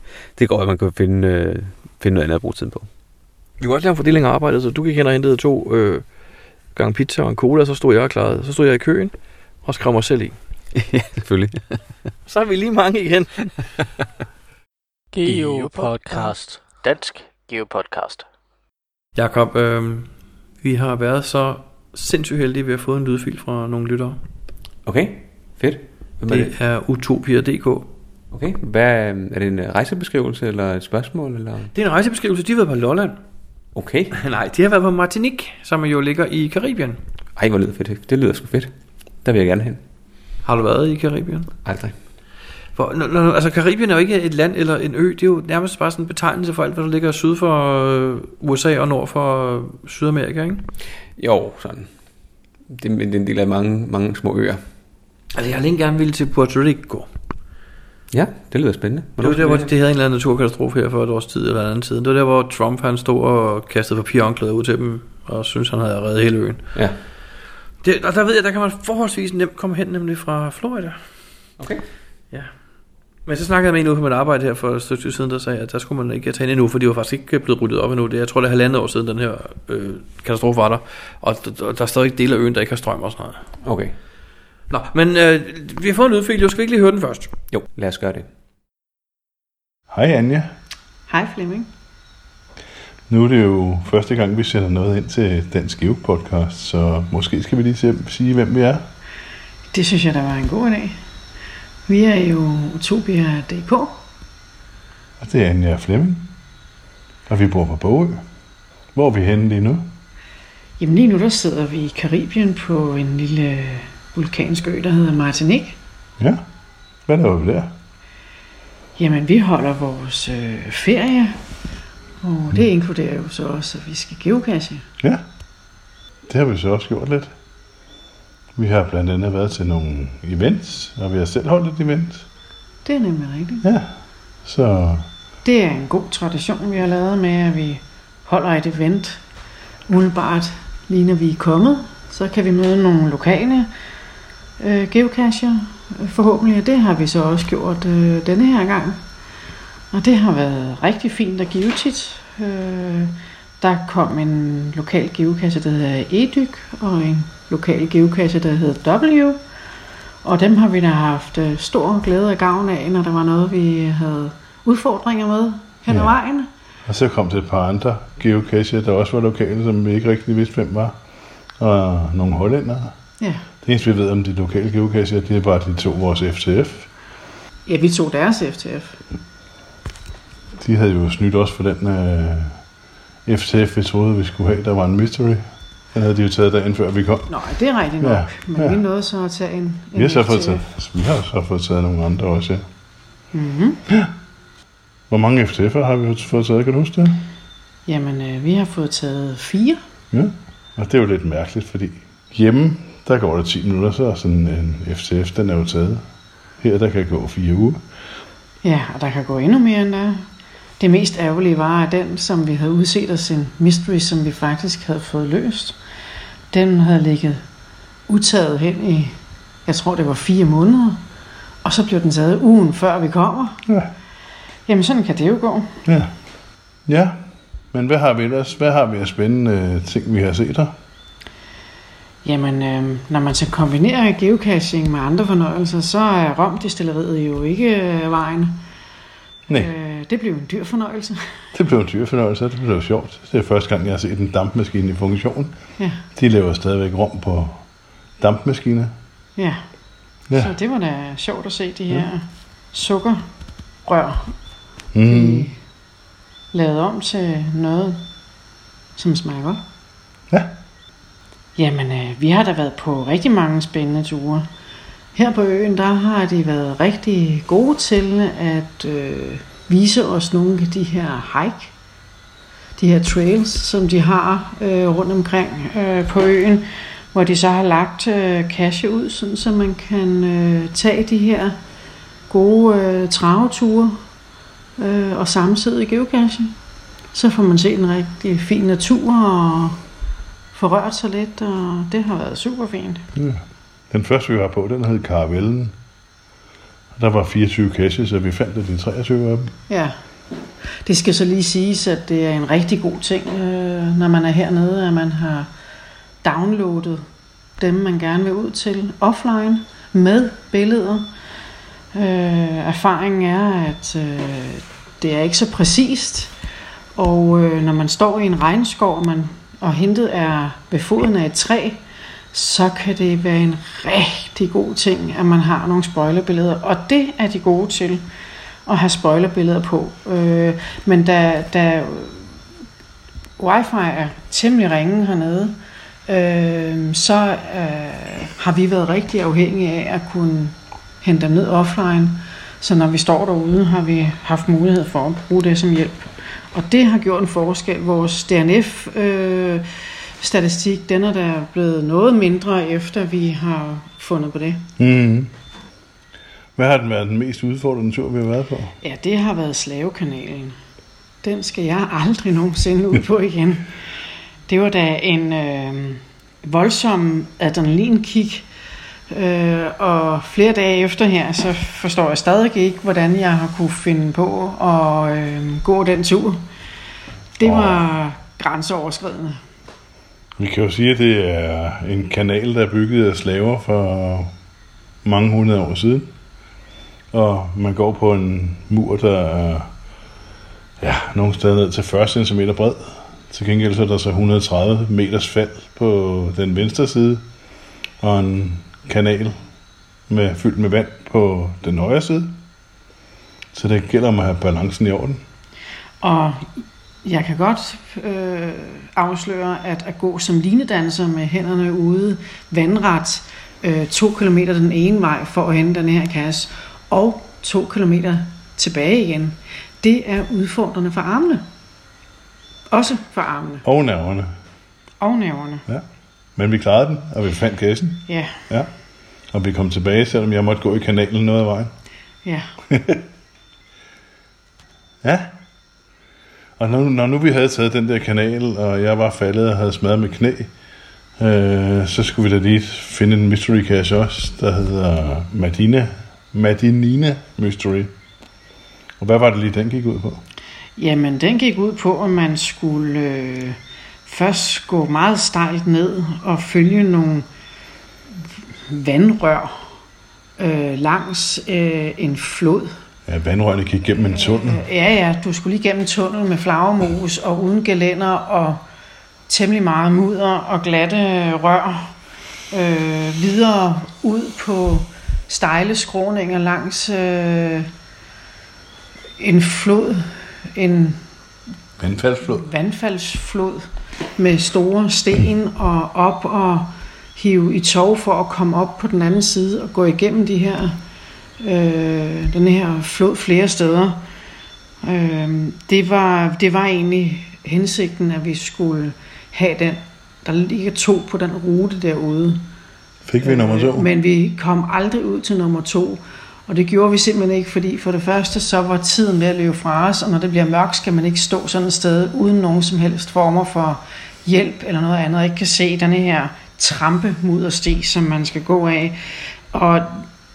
Det går, at man kan finde, øh, finde noget andet at bruge tiden på. Vi kunne også lave en fordeling af arbejdet, så du gik hen og hentede to øh, gange pizza og en cola, og så stod jeg og klarede. Så stod jeg i køen og skrev mig selv i. ja, selvfølgelig. Så er vi lige mange igen. Geo Podcast. Dansk Geo Podcast. Jakob, øh, vi har været så sindssygt heldige, at vi har fået en lydfil fra nogle lyttere. Okay, fedt. Hvem er det? Det er utopia.dk. Okay, hvad, øh, er det en øh, rejsebeskrivelse eller et spørgsmål? Eller? Det er en rejsebeskrivelse. De har været på Lolland. Okay. Nej, de har været på Martinique, som jo ligger i Karibien. Ej, hvor lyder det fedt. Det lyder sgu fedt. Der vil jeg gerne hen. Har du været i Karibien? Aldrig. For, n- n- altså, Karibien er jo ikke et land eller en ø. Det er jo nærmest bare sådan en betegnelse for alt, hvad der ligger syd for øh, USA og nord for øh, Sydamerika, ikke? Jo, sådan. Det, men det er en del af mange, mange små øer. Altså, jeg har længe gerne ville til Puerto Rico. Ja, det lyder spændende. Det var der, hvor det havde en eller anden naturkatastrofe her for et års tid eller en anden tid. Det var der, hvor Trump han stod og kastede papirhåndklæder ud til dem, og synes han havde reddet hele øen. Ja. Det, og der ved jeg, der kan man forholdsvis nemt komme hen, nemlig fra Florida. Okay. Ja. Men så snakkede jeg med en ude på mit arbejde her for et stykke tid siden, der sagde, at der skulle man ikke tage ind endnu, for de var faktisk ikke blevet ryddet op endnu. Det, er- jeg tror, det er halvandet år siden, den her øh, katastrofe var der. Og d- d- der er stadig dele af øen, der ikke har strøm og sådan noget. Okay. Nå, men øh, vi har fået en lydfil, jo skal vi ikke lige høre den først? Jo, lad os gøre det. Hej Anja. Hej Flemming. Nu er det jo første gang, vi sender noget ind til Dansk Geog Podcast, så måske skal vi lige se- sige, hvem vi er. Det synes jeg, der var en god idé. Vi er jo Utopia.dk. Og det er Anja Flemming. Og vi bor på Bogø. Hvor er vi henne lige nu? Jamen lige nu der sidder vi i Karibien på en lille vulkansk ø, der hedder Martinique. Ja. Hvad laver vi der? Jamen vi holder vores øh, ferie, og det inkluderer jo så også, at vi skal geocache. Ja. Det har vi så også gjort lidt. Vi har blandt andet været til nogle events, og vi har selv holdt et event. Det er nemlig rigtigt. Ja. Så Det er en god tradition, vi har lavet med, at vi holder et event umiddelbart lige når vi er kommet. Så kan vi møde nogle lokale øh, geocacher øh, forhåbentlig, og det har vi så også gjort øh, denne her gang. Og det har været rigtig fint og givetigt. Øh, der kom en lokal geocacher, der hedder Edyk, og en lokal geocacher, der hedder W. Og dem har vi da haft øh, stor glæde og gavn af, når der var noget, vi havde udfordringer med hen ad Ja. vejen. Og så kom der et par andre geocacher, der også var lokale, som vi ikke rigtig vidste, hvem var. Og nogle hollændere. Ja. Det eneste, vi ved om de lokale geocacher, det er bare, at de tog vores FTF. ja, vi tog deres FTF. De havde jo snydt os for den øh, FTF, vi troede, vi skulle have. Der var en mystery. Den havde de jo taget dagen før vi kom. Nå, det er rigtigt nok, Ja, ja. men ja. vi nåede så at tage en, en Vi har, så FTF. fået taget, vi har så fået taget nogle andre også, ja. Mhm. Hvor mange FTF'er har vi fået taget, kan du huske det? Jamen, øh, vi har fået taget fire. Ja, og det er jo lidt mærkeligt, fordi hjemme, der går det 10 minutter, så er sådan en FTF, den er jo taget. Her, der kan gå fire uger. Ja, og der kan gå endnu mere end der. Det mest ærgerlige var, at den, som vi havde udset os en mystery, som vi faktisk havde fået løst, den havde ligget utaget hen i, jeg tror det var fire måneder, og så blev den taget ugen før vi kommer. Ja. Jamen sådan kan det jo gå. Ja. Ja, men hvad har vi ellers? Hvad har vi af spændende øh, ting, vi har set her? Jamen, øh, når man så kombinerer geocaching med andre fornøjelser, så er romdestilleriet jo ikke øh, vejen. Nej, Øh, det blev en dyr fornøjelse. det blev en dyr fornøjelse, og det blev sjovt. Det er første gang, jeg har set en dampmaskine i funktion. Ja. De laver stadigvæk rum på dampmaskiner. Ja. Ja. ja. Så det var da sjovt at se de her ja. sukkerrør, Mm. de lavede om til noget, som smager godt. Ja. Jamen, øh, vi har da været på rigtig mange spændende ture. Her på øen, der har de været rigtig gode til at øh, vise os nogle af de her hike, de her trails, som de har øh, rundt omkring øh, på øen, hvor de så har lagt øh, cache ud, sådan, så man kan øh, tage de her gode øh, traveture øh, og samtidig geocache. Så får man set en rigtig fin natur og får rørt sig lidt, og det har været super fint. Ja. Den første, vi var på, den hed Karavellen. Og Der var 24 caches, og vi fandt det de 23 af dem. Ja. Det skal så lige siges, at det er en rigtig god ting, øh, når man er hernede, at man har downloadet dem, man gerne vil ud til offline med billeder. Øh, erfaringen er, at øh, det er ikke så præcist, og øh, når man står i en regnskov og, man, og hentet er ved foden af et træ, så kan det være en rigtig god ting, at man har nogle spoilerbilleder, og det er de gode til at have spoilerbilleder på. Øh, men da, da wifi er temmelig ringe hernede, øh, så øh, har vi været rigtig afhængige af at kunne hente dem ned offline. Så når vi står derude, har vi haft mulighed for at bruge det som hjælp. Og det har gjort en forskel. Vores DNF øh, statistik, den er der blevet noget mindre, efter vi har fundet på det. Mm. Hvad har den været den mest udfordrende tur, vi har været på? Ja, det har været slavekanalen. Den skal jeg aldrig nogensinde ud på igen. Det var da en øh, voldsom adrenalinkick, øh, og flere dage efter her, så forstår jeg stadig ikke, hvordan jeg har kunne finde på at øh, gå den tur. Det var grænseoverskridende. Vi kan jo sige, at det er en kanal, der er bygget af slaver for mange hundrede år siden. Og man går på en mur, der er ja, nogle steder ned til 40 cm bred. Til gengæld så er der så 130 meters fald på den venstre side, og en kanal med, fyldt med vand på den højre side. Så det gælder om at have balancen i orden. Og jeg kan godt øh, afsløre, at at gå som linedanser med hænderne ude vandret øh, to kilometer den ene vej for at hente den her kasse, og to kilometer tilbage igen, det er udfordrende for armene. Også for armene Og nerverne. og næverne. Men vi klarede den, og vi fandt kassen. Ja, Ja. Og vi kom tilbage, selvom jeg måtte gå i kanalen noget af vejen. ja. Ja. Og når, når nu vi havde taget den der kanal, og jeg var faldet og havde smadret mit knæ, øh, så skulle vi da lige finde en mystery cache også, der hedder Madina. Madinina Mystery. Og hvad var det lige, den gik ud på? Jamen, den gik ud på, at man skulle øh, først gå meget stejlt ned og følge nogle vandrør øh, langs øh, en flod. Ja, vandrørene gik gennem en tunnel. Ja, ja, du skulle lige gennem tunnel med flagermus og uden gelænder og temmelig meget mudder og glatte rør øh, videre ud på stejle skråninger langs øh, en flod, en Vandfaldsflod. vandfaldsflod med store sten og op og hive i tov for at komme op på den anden side og gå igennem de her, øh, den her flod flere steder. Øh, det, var, det var egentlig hensigten, at vi skulle have den. Der ligger to på den rute derude. Fik vi nummer to? Men vi kom aldrig ud til nummer to. Og det gjorde vi simpelthen ikke, fordi for det første så var tiden ved at løbe fra os, og når det bliver mørkt, skal man ikke stå sådan et sted uden nogen som helst former for hjælp eller noget andet, og ikke kan se denne her trampe muddersti, som man skal gå af. Og